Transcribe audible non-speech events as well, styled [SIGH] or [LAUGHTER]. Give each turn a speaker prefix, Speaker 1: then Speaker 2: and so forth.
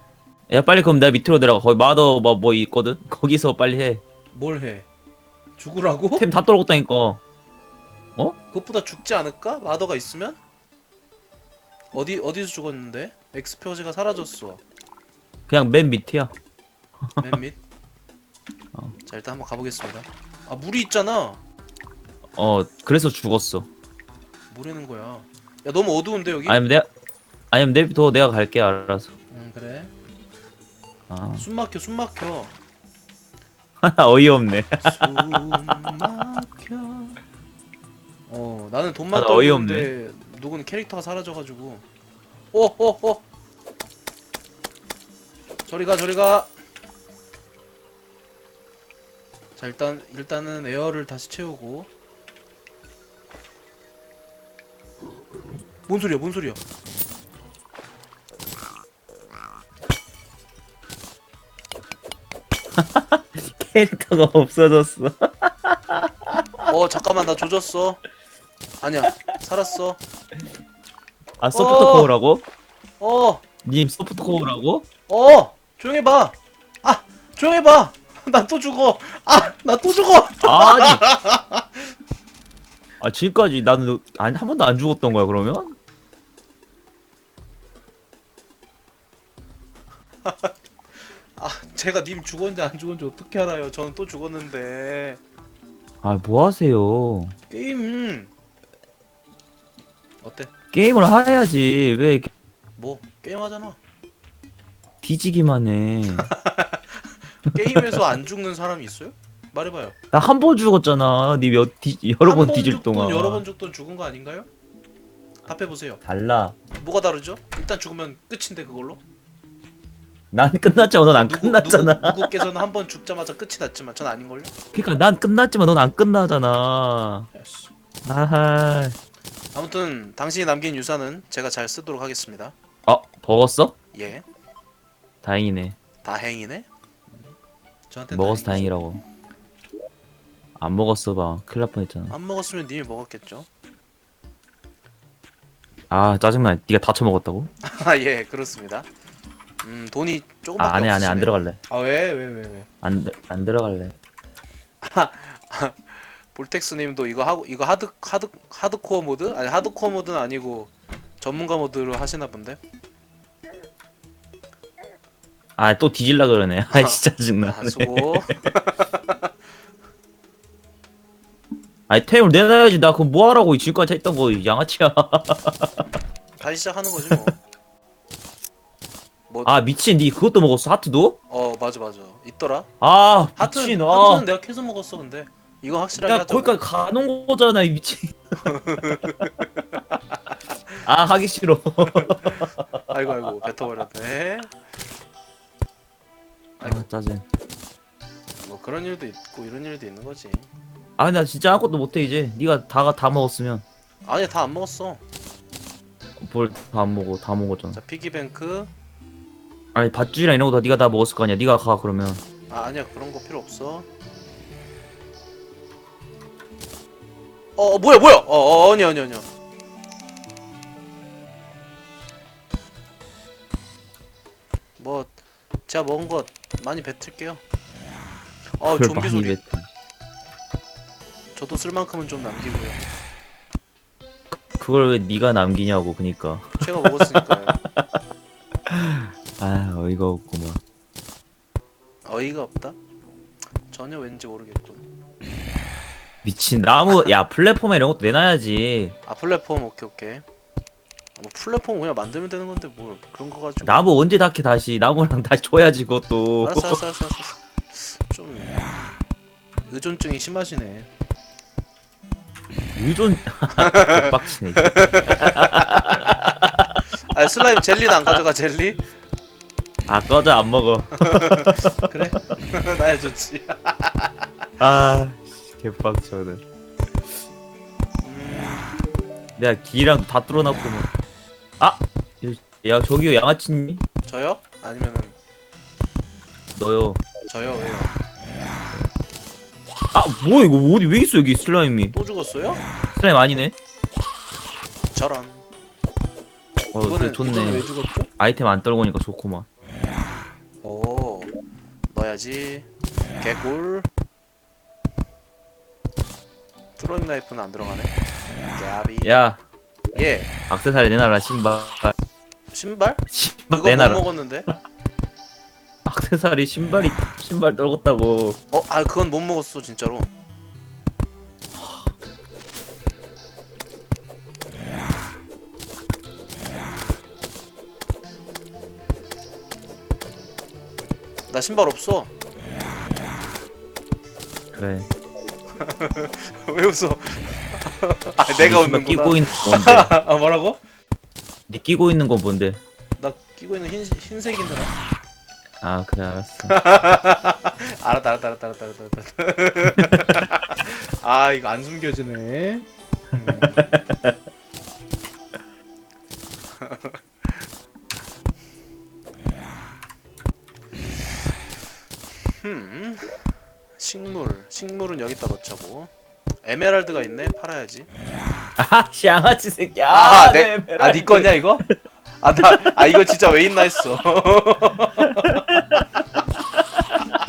Speaker 1: 야 빨리 그럼 내가 밑으로 내려가 거기 마더 뭐, 뭐 있거든 [LAUGHS] 거기서 빨리
Speaker 2: 뭘 해? 죽으라고?
Speaker 1: 해 [LAUGHS] 템다 떨궜다니까
Speaker 2: 그것보다 죽지 않을까? 마더가 있으면? 어디 어디서 죽었는데? 엑스표지가 사라졌어.
Speaker 1: 그냥 맨 밑이야
Speaker 2: 맨 밑.
Speaker 1: 어.
Speaker 2: 자 일단 한번 가보겠습니다. 아 물이 있잖아.
Speaker 1: 어 그래서 죽었어
Speaker 2: 뭐라는 거야? 야 너무 어두운데 여기?
Speaker 1: 아니면 내가 아니면 내비둬 내가 갈게 알아서
Speaker 2: 응 그래.
Speaker 1: 아
Speaker 2: 숨 막혀 숨 막혀. [LAUGHS]
Speaker 1: 어이없네
Speaker 2: 숨 막혀. 어 나는 돈만
Speaker 1: 아, 나
Speaker 2: 떨었는데 누군 캐릭터가 사라져가지고. 오오 오. 저리 가 저리 가. 자 일단 일단은 에어를 다시 채우고. 뭔 소리야 뭔 소리야? [LAUGHS]
Speaker 1: 캐릭터가 없어졌어 [LAUGHS]
Speaker 2: 어 잠깐만 나 조졌어. 아니야 살았어.
Speaker 1: 아 소프트코어라고?
Speaker 2: 어,
Speaker 1: 님 소프트 코어라고?
Speaker 2: 어, 조용히 봐. 아, 조용히 봐. [LAUGHS] 나 또 죽어. 아, 나 또 죽어.
Speaker 1: 아니. [LAUGHS] 아 지금까지 나는 안, 한 번도 안 죽었던 거야 그러면? [LAUGHS]
Speaker 2: 아, 제가 님 죽었는지 안 죽었는지 어떻게 알아요? 저는 또 죽었는데.
Speaker 1: 아 뭐 하세요?
Speaker 2: 게임. 어때?
Speaker 1: 게임을 해야지 왜 이렇게
Speaker 2: 뭐 게임 하잖아.
Speaker 1: 뒤지기만 해.
Speaker 2: 게임에서 안 죽는 사람이 있어요? 말해봐요.
Speaker 1: 나 한 번 죽었잖아. 니몇 뒤, 여러 번
Speaker 2: 한번
Speaker 1: 뒤질
Speaker 2: 죽든
Speaker 1: 동안.
Speaker 2: 여러 번 죽든 죽은 거 아닌가요? 답해보세요.
Speaker 1: 달라.
Speaker 2: 뭐가 다르죠? 일단 죽으면 끝인데 그걸로?
Speaker 1: 난 끝났잖아. 넌 안 끝났잖아.
Speaker 2: 누구, 누구께서는 한 번 죽자마자 끝이 났지만 전 아닌걸요?
Speaker 1: 그러니까 난 끝났지만 넌 안 끝나잖아. 아하.
Speaker 2: 아무튼 당신이 남긴 유산은 제가 잘 쓰도록 하겠습니다.
Speaker 1: 어 먹었어?
Speaker 2: 예,
Speaker 1: 다행이네.
Speaker 2: 다행이네. 저한테
Speaker 1: 먹어서 다행이라고. 안 먹었어 봐. 큰일 날 뻔했잖아.
Speaker 2: 안 먹었으면 님이 먹었겠죠.
Speaker 1: 아 짜증나. 네가 다 처먹었다고? [LAUGHS]
Speaker 2: 아 예, 그렇습니다. 음 돈이 조금밖에
Speaker 1: 아 안해 안해 안
Speaker 2: 없으시네.
Speaker 1: 들어갈래.
Speaker 2: 아왜 왜 왜 왜?
Speaker 1: 안 안 들어갈래. [LAUGHS]
Speaker 2: 볼텍스님도 이거 하고 이거 하드 하드 하드코어 모드 아니 하드코어 모드는 아니고 전문가 모드로 하시나 본데.
Speaker 1: 아 또 뒤질라 그러네. 아 진짜 짜증나.
Speaker 2: 아, 수고. [LAUGHS]
Speaker 1: 아니 템을 내놔야지. 나 그거 뭐 하라고 지금까지 했던 거 양아치야. [LAUGHS]
Speaker 2: 다시 시작하는 거지 뭐. 뭐,
Speaker 1: 아 미친. 니 그것도 먹었어? 하트도?
Speaker 2: 어 맞아 맞아 있더라.
Speaker 1: 아
Speaker 2: 하트
Speaker 1: 미친.
Speaker 2: 하트는
Speaker 1: 아.
Speaker 2: 내가 캐서 먹었어 근데 이거 확실하게
Speaker 1: 야
Speaker 2: 하자.
Speaker 1: 거기까지 가는 거잖아 이 미친. [LAUGHS] 아 하기 싫어.
Speaker 2: 아이고 아이고 뱉어버렸네.
Speaker 1: 아 짜증.
Speaker 2: 뭐 그런 일도 있고 이런 일도 있는 거지.
Speaker 1: 아 근데 나 진짜 아무것도 못해 이제. 네가 다다 먹었으면
Speaker 2: 아니 다 안 먹었어.
Speaker 1: 뭘 다 안 먹어 다 먹었잖아.
Speaker 2: 자 피기뱅크.
Speaker 1: 아니 밧줄이랑 이런 거 다 네가 다 먹었을 거 아니야. 네가 가 그러면.
Speaker 2: 아 아니야 그런 거 필요 없어. 어, 어 뭐야 뭐야? 어, 어 아니야 아니야 아니야. 뭐 제가 먹은 거 많이 뱉을게요. 어
Speaker 1: 그걸
Speaker 2: 좀비
Speaker 1: 많이
Speaker 2: 소리.
Speaker 1: 뱉-
Speaker 2: 저도 쓸 만큼은 좀 남기고요.
Speaker 1: 그걸 왜 네가 남기냐고 그니까.
Speaker 2: 제가 먹었으니까요. [LAUGHS]
Speaker 1: 아 어이가 없구만.
Speaker 2: 어이가 없다. 전혀 왠지 모르겠군.
Speaker 1: 미친 나무 야 플랫폼에 이런 것도 내놔야지.
Speaker 2: 아 플랫폼 오케이 오케이. 아, 뭐 플랫폼 그냥 만들면 되는 건데 뭘 그런 거 가지고.
Speaker 1: 나무 언제 닿게 다시 나무랑 다시 줘야지 그것도.
Speaker 2: 알았어 알았어 알았어 알았어. 좀 의존증이 심하시네.
Speaker 1: 유존 [LAUGHS] 빡치네.
Speaker 2: 아 슬라임 젤리는 안 가져가 젤리?
Speaker 1: 아 꺼져 안 먹어. [LAUGHS]
Speaker 2: 그래? [LAUGHS] 나야 좋지.
Speaker 1: 아 개빡쳐는.
Speaker 2: 음,
Speaker 1: 내가 길이랑 다 뚫어놨구만. 아! 야 저기요 양아치님
Speaker 2: 저요? 아니면은
Speaker 1: 너요.
Speaker 2: 저요 왜요?
Speaker 1: 아 뭐야 이거 어디 왜 있어 여기 슬라임이?
Speaker 2: 또 죽었어요?
Speaker 1: 슬라임 아니네.
Speaker 2: 저런.
Speaker 1: 어 그래
Speaker 2: 이거는 왜
Speaker 1: 좋네.
Speaker 2: 죽었죠?
Speaker 1: 아이템 안 떨고니까 좋구만.
Speaker 2: 오 넣어야지. 개꿀. 트로잉 나이프는 안 들어가네. 야비.
Speaker 1: 야
Speaker 2: 예.
Speaker 1: 악세사리 내놔라 신발.
Speaker 2: 신발?
Speaker 1: 신발
Speaker 2: 그거 못
Speaker 1: 내놔라.
Speaker 2: 먹었는데?
Speaker 1: 악세사리 신발이 신발 떨궜다고.
Speaker 2: 어, 아 그건 못 먹었어 진짜로. 나 신발 없어.
Speaker 1: 그래. [LAUGHS]
Speaker 2: 왜 웃어? 아 내가
Speaker 1: 신발
Speaker 2: 웃는구나.
Speaker 1: 끼고 있는 건 뭔데? [LAUGHS]
Speaker 2: 아 뭐라고?
Speaker 1: 네 끼고 있는 건 뭔데?
Speaker 2: 나 끼고 있는 흰 흰색이더라.
Speaker 1: 아 그래 알았어. [LAUGHS]
Speaker 2: 알았다 알았다 알았다 알았다 알았다. [LAUGHS] 아 이거 안 숨겨지네. 음. 음. 에메랄드가 있네 팔아야지.
Speaker 1: 아 양아치 새끼.
Speaker 2: 아,
Speaker 1: 내
Speaker 2: 내, 아, 네 거냐 이거? 아, 나, 아, 이거 진짜 왜 있나 했어. [LAUGHS]